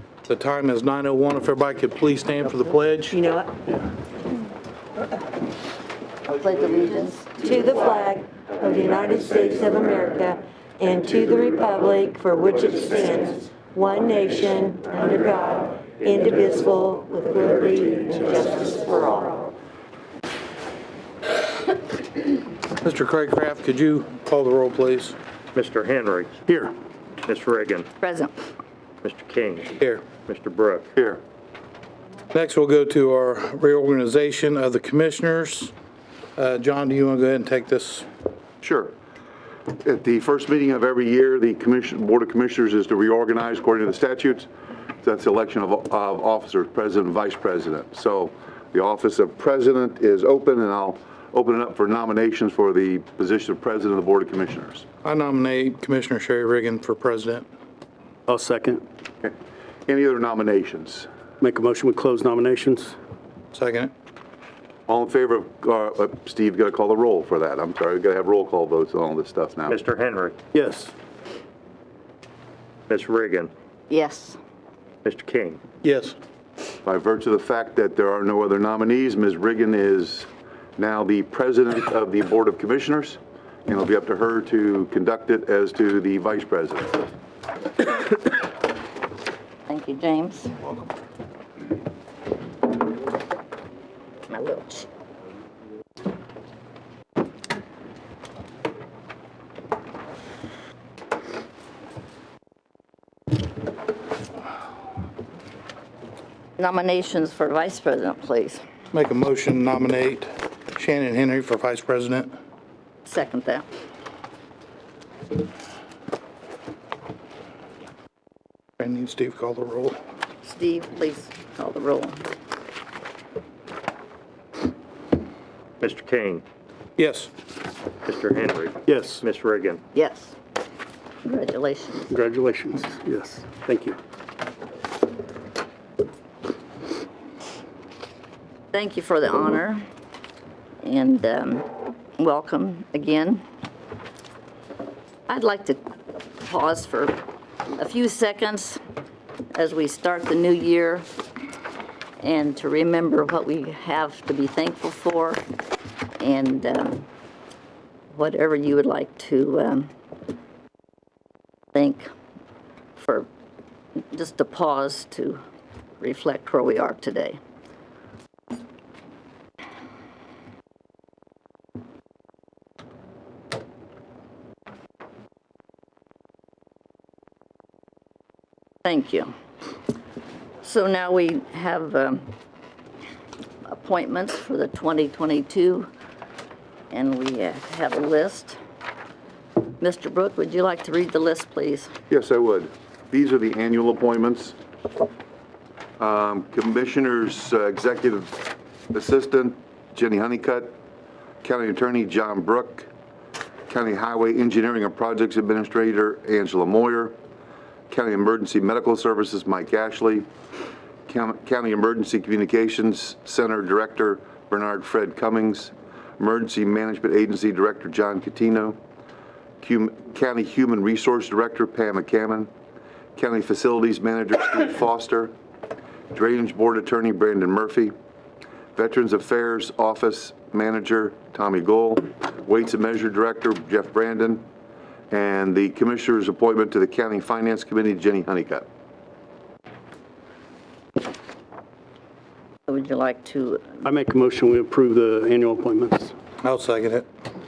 The time is 9:01. If everybody could please stand for the pledge. You know what? Pledge allegiance to the flag of the United States of America and to the republic for which it stands, one nation, under God, indivisible, with liberty and justice for all. Mr. Craig Kraft, could you call the roll, please? Mr. Henry. Here. Ms. Reagan. Present. Mr. King. Here. Mr. Brook. Here. Next, we'll go to our reorganization of the commissioners. Uh, John, do you want to go ahead and take this? Sure. At the first meeting of every year, the commission, Board of Commissioners is to reorganize according to the statutes. That's the election of, of officers, president, and vice president. So the office of president is open, and I'll open it up for nominations for the position of president of the Board of Commissioners. I nominate Commissioner Sherry Riggin for president. I'll second. Any other nominations? Make a motion, we close nominations. Second. All in favor of, uh, uh, Steve, got to call the roll for that. I'm sorry, we got to have roll call votes on all this stuff now. Mr. Henry. Yes. Ms. Reagan. Yes. Mr. King. Yes. By virtue of the fact that there are no other nominees, Ms. Riggin is now the president of the Board of Commissioners, and it'll be up to her to conduct it as to the vice president. Thank you, James. My little ch- Nominations for vice president, please. Make a motion to nominate Shannon Henry for vice president. Second that. And need Steve call the roll. Steve, please call the roll. Mr. King. Yes. Mr. Henry. Yes. Ms. Reagan. Yes. Congratulations. Congratulations. Yes. Thank you. Thank you for the honor and um, welcome again. I'd like to pause for a few seconds as we start the new year and to remember what we have to be thankful for and um, whatever you would like to um, thank for, just a pause to reflect where we are today. Thank you. So now we have um, appointments for the 2022, and we uh, have a list. Mr. Brook, would you like to read the list, please? Yes, I would. These are the annual appointments. Um, Commissioners, uh, Executive Assistant Jenny Honeycutt, County Attorney John Brook, County Highway Engineering and Projects Administrator Angela Moyer, County Emergency Medical Services Mike Ashley, Coun- County Emergency Communications Center Director Bernard Fred Cummings, Emergency Management Agency Director John Catino, Hum- County Human Resource Director Pam McCammon, County Facilities Manager Steve Foster, Drainage Board Attorney Brandon Murphy, Veterans Affairs Office Manager Tommy Goal, Weights and Measure Director Jeff Brandon, and the Commissioner's appointment to the County Finance Committee Jenny Honeycutt. Would you like to I make a motion, we approve the annual appointments. I'll second it.